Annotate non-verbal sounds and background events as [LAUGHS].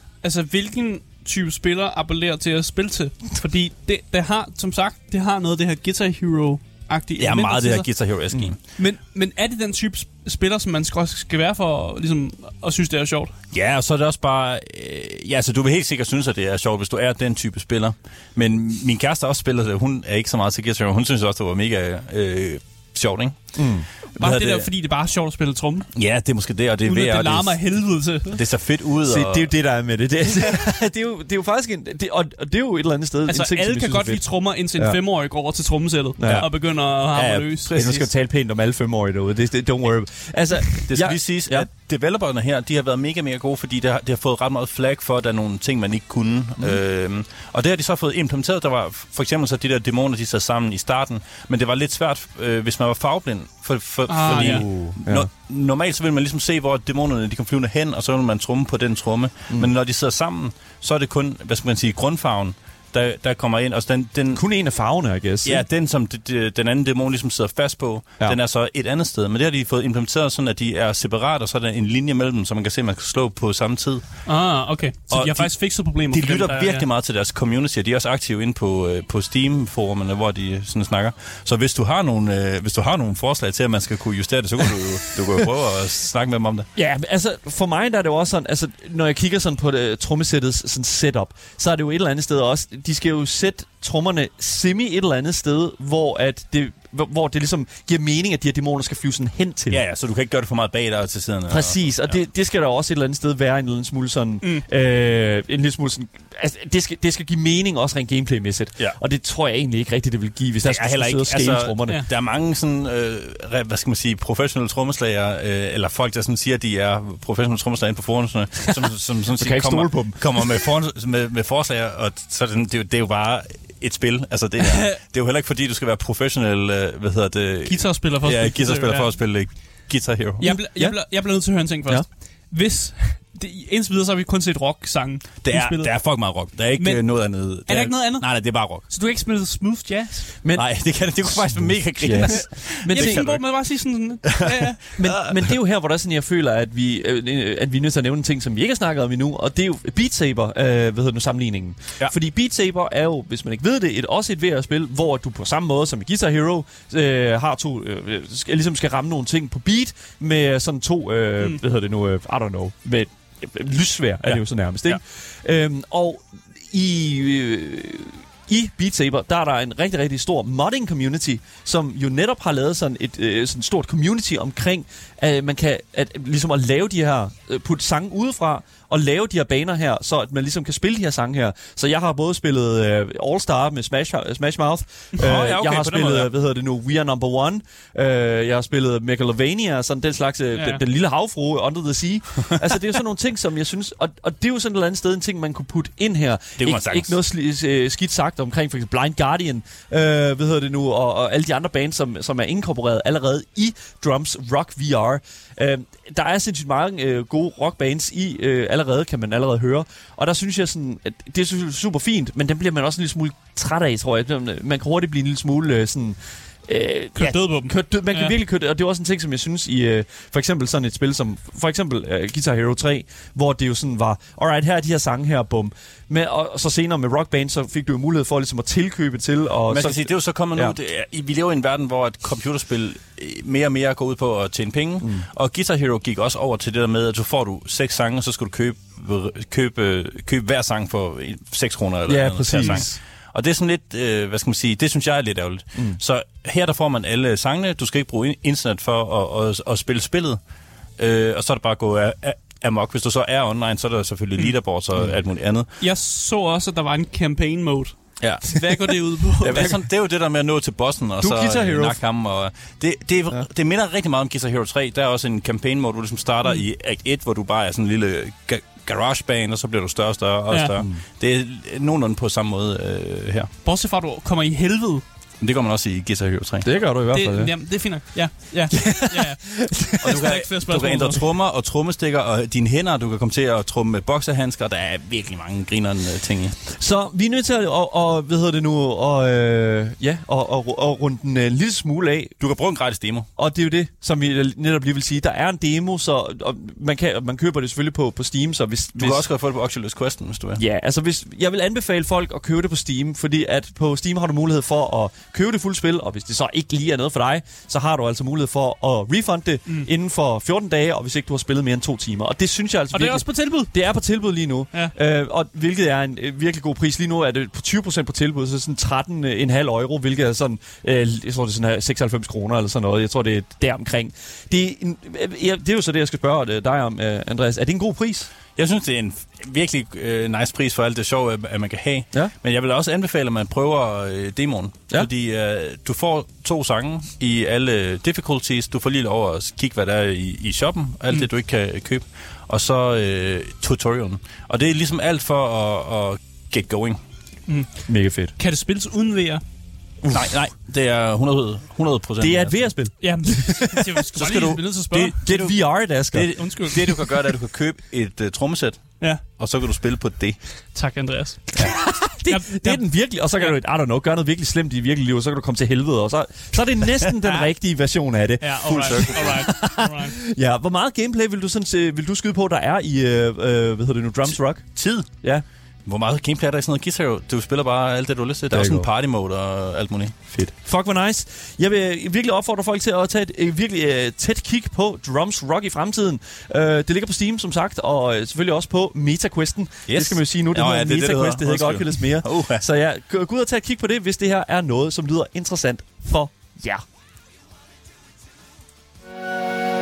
altså hvilken type spiller appellerer til at spille til. Fordi det, det har, som sagt, det har noget af det her Guitar Hero-agtige Ja, elementer meget det her. Guitar Hero. Mm. Men, men er det den type sp- spiller, som man skal, skal være for ligesom, at synes, det er sjovt? Ja, og så er det også bare... Øh, ja, så du vil helt sikkert synes, at det er sjovt, hvis du er den type spiller. Men min kæreste også spiller det. Hun er ikke så meget til Guitar Hero. Hun synes også, det var mega øh, sjovt, ikke? Mm. Bare det, der, fordi det er bare sjovt at spille tromme. Ja, det er måske det, og det er Uden ved, at det larmer det, helvede til. det ser fedt ud. Se, og, det er jo det, der er med det. Det, [LAUGHS] det, er, jo, det er jo faktisk en... Det, og, og det er jo et eller andet sted Altså, en ting, alle kan godt lide trommer, indtil en Ja. femårig går over til trommesættet Ja. og begynder at hamre Ja, løs. Ja, nu skal jeg tale pænt om alle femårige derude. Det, det, don't worry. Altså, Det skal lige siges, ja. at developerne her, de har været mega, mega gode, fordi det har, det har fået ret meget flag for, at der er nogle ting, man ikke kunne. Mm. Øhm, og det har de så fået implementeret. Der var for eksempel så de der dæmoner, de sad sammen i starten, men det var lidt svært, øh, hvis man var farveblind. For, for, Ah, fordi ja. no, normalt så vil man ligesom se, hvor dæmonerne de kom flyvende hen, og så vil man trumme på den tromme. Mm. Men når de sidder sammen, så er det kun, hvad skal man sige, grundfarven, der, der kommer ind. Og den, den, kun en af farverne, I guess. Ja, den som det, det, den anden dæmon ligesom sidder fast på, Ja. ja. den er så et andet sted. Men det har de fået implementeret sådan, at de er separat, og så er der en linje mellem dem, så man kan se, at man kan slå på samme tid. Ah, okay. Så Og de har de- faktisk fikset problemer. De dem, lytter der er- virkelig meget til deres community, og de er også aktive inde på, øh, på Steam-forumerne, hvor de sådan snakker. Så hvis du, har nogle, øh, hvis du har nogle forslag til, at man skal kunne justere det, så kan du, [LAUGHS] du kan jo prøve at snakke med dem om det. Ja, men altså for mig der er det jo også sådan, altså når jeg kigger sådan på det, trommesættets sådan setup, så er det jo et eller andet sted også, de skal jo sætte trommerne semi et eller andet sted, hvor at det hvor, det ligesom giver mening, at de her dæmoner skal flyve sådan hen til. Ja, ja, så du kan ikke gøre det for meget bag dig og til siden. Præcis, og det, det skal der også et eller andet sted være en lille smule sådan, mm. øh, en lille smule sådan, altså det skal, det skal give mening også rent gameplaymæssigt, Ja. og det tror jeg egentlig ikke rigtigt, det vil give, hvis der Det er skulle heller sidde og ikke- altså, trommerne. ja. Der er mange sådan, øh, hvad skal man sige, professionelle trommeslager, øh, eller folk, der sådan siger, at de er professionelle trommeslager inde på forhåndene, som, som, som [LAUGHS] sådan kan ikke kommer, på dem. kommer med, for, med, med forslag, og så det, det, er det er jo bare et spil. Altså, det er, [LAUGHS] det er jo heller ikke fordi, du skal være professionel, øh, hvad hedder det? Guitarspiller for at Ja, spille guitarspiller for ja. at spille Guitar Hero. Jeg, bl- Ja. jeg, bl- jeg bliver nødt til at høre en ting først. Hvis, det, indtil videre, så har vi kun set rock-sange. Det er, der er fucking meget rock. Der er ikke Men- Men, noget andet. der ikke noget andet? Nej, nej, det er bare rock. Så du har ikke spillet smooth jazz? Men, Nej, det, kan, det kunne faktisk være mega griner. Yes. [LAUGHS] Men det, ikke, hvor man bare sige sådan... [LAUGHS] Ja, ja. men, men det er jo her, hvor der er sådan, jeg føler, at vi, øh, at vi er nødt til at nævne en ting, som vi ikke har snakket om endnu, og det er jo Beat Saber, øh, hvad hedder det nu, sammenligningen. Ja. Fordi Beat Saber er jo, hvis man ikke ved det, et, også et VR-spil, hvor du på samme måde som i Guitar Hero øh, har to, øh, skal, ligesom skal ramme nogle ting på beat med sådan to, øh, mm. hvad hedder det nu, øh, I don't know, med lyssvær er Ja. det jo så nærmest, ikke? Øhm, og i... Øh, i Beat Saber, der er der en rigtig, rigtig stor modding community, som jo netop har lavet sådan et øh, sådan stort community omkring, at man kan at, ligesom at lave de her, øh, putte sange udefra, at lave de her baner her, så at man ligesom kan spille de her sange her. Så jeg har både spillet øh, All Star med Smash, Smash Mouth, øh, ja, okay, jeg har spillet, måde, ja. hvad hedder det nu, We Are Number One, øh, jeg har spillet Megalovania, sådan den slags, øh, Ja. den, den lille havfrue, Under the Sea. [LAUGHS] altså det er jo sådan nogle ting, som jeg synes, og, og det er jo sådan et eller andet sted en ting, man kunne putte ind her. ikke, sagtens. ikke noget sli, øh, skidt sagt omkring for eksempel Blind Guardian, øh, hvad hedder det nu, og, og alle de andre bands, som, som er inkorporeret allerede i Drums Rock VR. Øh, der er sindssygt mange øh, gode rockbands i øh, allerede, kan man allerede høre. Og der synes jeg sådan, at det er super fint, men den bliver man også en lille smule træt af, tror jeg. Man kan hurtigt blive en lille smule øh, sådan... Øh, Kørt død på dem. Kørt død. Man kan Ja. ja. virkelig køre det, og det er også en ting, som jeg synes i øh, for eksempel sådan et spil som for eksempel øh, Guitar Hero 3, hvor det jo sådan var, alright, her er de her sange her, bum. Men, og, og så senere med Rock Band, så fik du jo mulighed for ligesom at tilkøbe til. Og Man så, skal sige, det er jo så kommet nu. Ja. Ja. Det er, vi lever i en verden, hvor et computerspil øh, mere og mere går ud på at tjene penge. Mm. Og Guitar Hero gik også over til det der med, at du får du seks sange, og så skal du købe, købe, købe hver sang for 6 kroner. Eller Ja, noget præcis. Sang. Og det er sådan lidt, øh, hvad skal man sige, det synes jeg er lidt ærgerligt. Mm. Så her der får man alle sangene, du skal ikke bruge in- internet for at, at, at spille spillet, øh, og så er det bare at gå af, af, amok. Hvis du så er online, så er der selvfølgelig mm. leaderboards og alt muligt andet. Jeg så også, at der var en campaign mode. Ja. Hvad går det ud på? Ja, det, er sådan, det er jo det der med at nå til bossen og Du så Hero. nakke ham. Og det, det, ja. det minder rigtig meget om Guitar Hero 3. Der er også en campaign mode, hvor du ligesom starter mm. i Act 1, hvor du bare er sådan en lille ga- garagebane, og så bliver du større og større og Ja. større. Det er nogenlunde på samme måde øh, her. Bortset fra, at du kommer i helvede. Men det gør man også i Guitar Hero 3. det gør du i hvert fald, Det, ja. jamen, det er fint nok. Ja, ja, ja. ja. [LAUGHS] Og du kan, du spørgsmål kan ændre trommer og trommestikker, og dine hænder, du kan komme til at tromme med boksehandsker. Der er virkelig mange grinerende øh, ting i. Så vi er nødt til at, og, og, hvad hedder det nu, og, øh, ja, og, og, og runde den øh, en lille smule af. Du kan bruge en gratis demo. Og det er jo det, som vi netop lige vil sige. Der er en demo, så og man, kan, man køber det selvfølgelig på, på Steam, så hvis... Du hvis, kan også godt få det på Oculus Questen, hvis du vil. Ja, altså hvis, jeg vil anbefale folk at købe det på Steam, fordi at på Steam har du mulighed for at købe det fulde spil, og hvis det så ikke lige er noget for dig, så har du altså mulighed for at refund det mm. inden for 14 dage, og hvis ikke du har spillet mere end to timer. Og det synes jeg altså Og det er virkelig- også på tilbud. det er på tilbud lige nu, Ja. øh, og hvilket er en øh, virkelig god pris. Lige nu er det på 20% på tilbud, så sådan 13,5 euro, hvilket er sådan, øh, jeg tror det er sådan her 96 kroner eller sådan noget. Jeg tror det er deromkring. Det er, en, øh, det er jo så det, jeg skal spørge øh, dig om, øh, Andreas. Er det en god pris? Jeg synes, det er en virkelig øh, nice pris for alt det sjov, at, at man kan have. Ja. Men jeg vil også anbefale, at man prøver øh, demoen. Ja. Fordi øh, du får to sange i alle difficulties. Du får lige lov at kigge, hvad der er i, i shoppen. Alt mm. det, du ikke kan købe. Og så øh, tutorialen. Og det er ligesom alt for at, at get going. Mega fedt. Kan det spilles uden VR? Nej, nej. Det er 100, 100 procent. Det er et VR-spil. Ja, det, det, det, Så skal du... spørge. Det, Det er VR, der skal. det, Undskyld. det, du kan gøre, det er, at du kan købe et uh, trommesæt, Ja, og så kan du spille på det. tak Andreas. [LAUGHS] det, Ja, det ja. er den virkelig, og så kan du, I don't know, gøre noget virkelig slemt i virkelig liv, og så kan du komme til helvede, og så, så er det næsten den [LAUGHS] rigtige version af det. Ja, alright, alright, alright. [LAUGHS] Ja, hvor meget gameplay vil du, sådan, vil du skyde på, der er i, øh, øh, hvad hedder det nu, Drums Rock? Tid. Ja, Hvor meget gameplay er der i sådan noget Guitar Hero? Du spiller bare alt det, du har lyst til. Der er også en party mode og alt muligt. fedt. Fuck, hvor nice. Jeg vil virkelig opfordre folk til at tage et virkelig øh, tæt kig på Drums Rock i fremtiden. Øh, det ligger på Steam, som sagt, og øh, selvfølgelig også på MetaQuesten. Yes. Det skal man jo sige nu, det Nå, hedder ja, det er det, det MetaQuest, det hedder ikke hedder. Oculus mere. Uha. Så ja, gå gå ud og tage et kig på det, hvis det her er noget, som lyder interessant for jer.